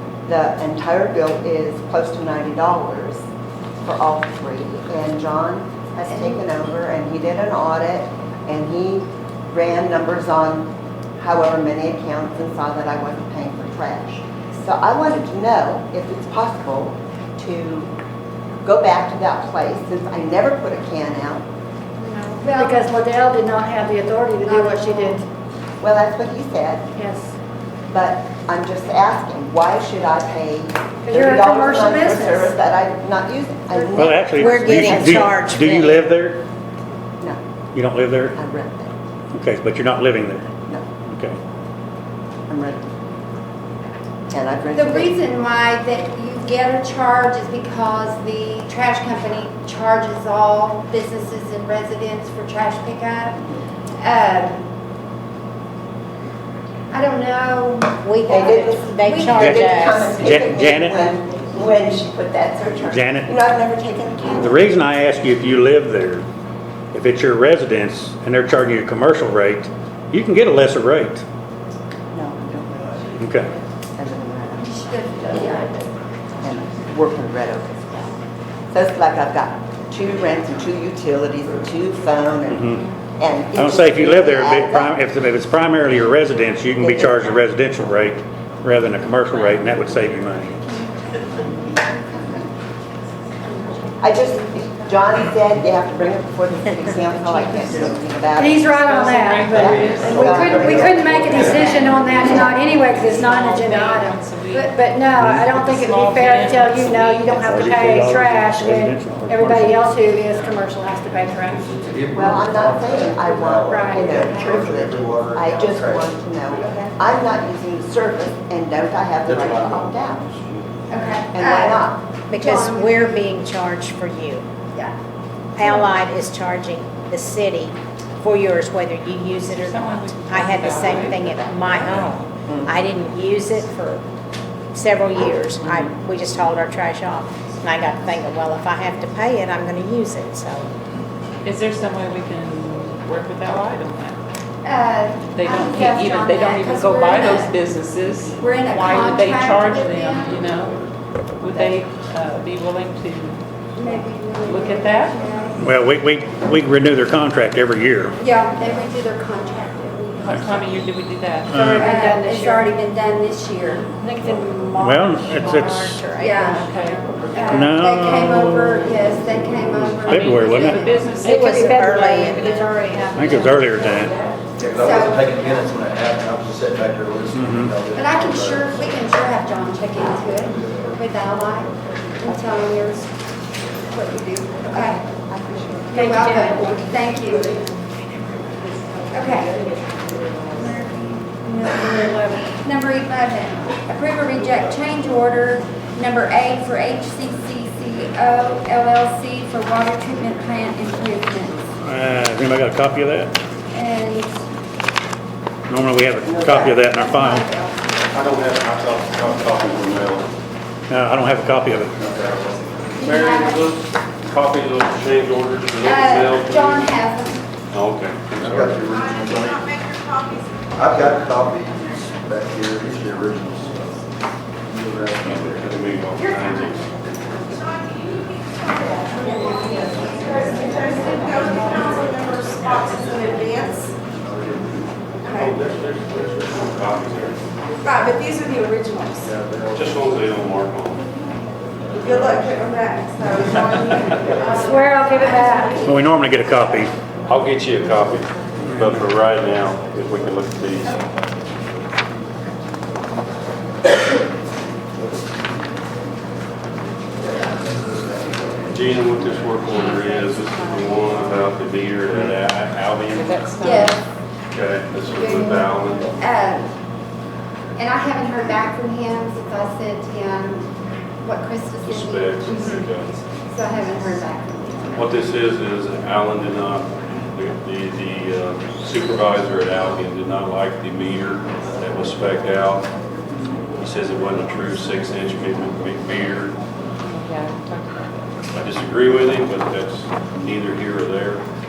the entire bill is close to ninety dollars for all three. And John has taken over and he did an audit and he ran numbers on however many accounts and saw that I wasn't paying for trash. So I wanted to know if it's possible to go back to that place since I never put a can out Well, Because Liddell did not have the authority to do what she did. Well, that's what he said, Yes. but I'm just asking, why should I pay Because you're thirty a dollars commercial a month for business. service that I'm not using? I Well, actually. We're you getting should- do you- charged Do you fee. live there? No, You don't live there? I'm renting, Okay, but you're not living there, no, okay. I'm renting. And I've rented. the it. reason why that you get a charge is because the trash company charges all businesses and residents for trash pickup. Um, I don't know. We They did, didn't- they we- charge They didn't come and us. Ja- pick me Janet? When, when she put that surcharge. Janet? You know, I've never taken a can. The reason I ask you if you live there, if it's your residence and they're charging you a commercial rate, you can get a lesser rate, No, I don't realize it. okay? I live in Red Oak. You should go to the yard. and work in Red Oak as well. So it's like I've got two rents and two utilities and two phone and, and. Mm-hmm. I don't say if you live there, if it prim- if if it's primarily your residence, you can be charged a residential rate rather than a commercial rate, and that would save you money. I just, John said you have to bring it before the city council, I can't do anything about And it. he's right on that, but we couldn't, we couldn't make a decision on that tonight anyway, because it's not an agenda item. But, but no, I don't think it'd be fair to tell you, no, you don't have to pay trash when everybody else who is commercial has to pay trash. Well, I'm not saying I want, you know, Right. privilege, I just want to know, I'm not using the service and don't I have the right to opt out? Okay. And why not? Because we're being charged for you. Yeah. Allied is charging the city for yours, whether you use it or not. I had the same thing at my home. I didn't use it for several years. I, we just hauled our trash off. And I got to thinking, well, if I have to pay it, I'm gonna use it, so. Is there some way we can work with Allied on that? Uh, They I'm don't yes even, on they that, don't even 'cause go we're by in a- those businesses. we're in a Why would they contract charge with them, them. you know? Would they uh, be willing to, Maybe we- Look at that. Well, we, we, we renew their contract every year. Yeah, they redo their contract every year. what time of year do we do that? It's already been done Uh, this It's year. already been done this year. I think it's in March. Well, it's- it's- March or April. Yeah. Okay. Uh, No. They came over, yes, they came over. I mean, February, wasn't the it? business- It was Could be February, early. but It's already I happened. think it was earlier than that. Yeah, 'cause I wasn't taking minutes when it happened, I was just sitting back there listening. you Mm-hmm. know, But I can sure, we can sure have John check into it with Ally and tell him yours, what you do. Okay. You're Thank you, Janet. welcome. Thank you. Okay. Number 11. Number 11, approve or reject change order number eight for HCCCO LLC for water treatment plant improvements. Uh, has anybody got a copy of that? And Normally we have a copy of that in our file. I don't have, I thought, I thought it was mailed. No, I don't have a copy of it. Mary, look, copies of the change orders for mail. Oh, Uh, John has them. Okay. I'm I've sorry. got the originals. I've got copies back here, these are the originals. You're right. There's been no council member responses in advance. Oh, there's, there's, there's some copies there. Right, but these are the originals. Yeah, they're all- Just ones they don't mark on. Good luck putting them back, so. it's on I swear I'll give it back. Well, we normally get a copy. I'll get you a copy, but for right now, if we can look at these. Gina, what this work order is, this is the one about the beer at Albion. That's not- Yes. Okay, this is with Albion. Um, And I haven't heard back from him since I sent him what Chris was The giving specs and me. everything. So I haven't heard back from him. What this is, is Allen did not, the- the the uh, supervisor at Allen did not like the meter that was spec'd out. He says it wasn't a true six-inch meter. I disagree with him, but that's neither here or there.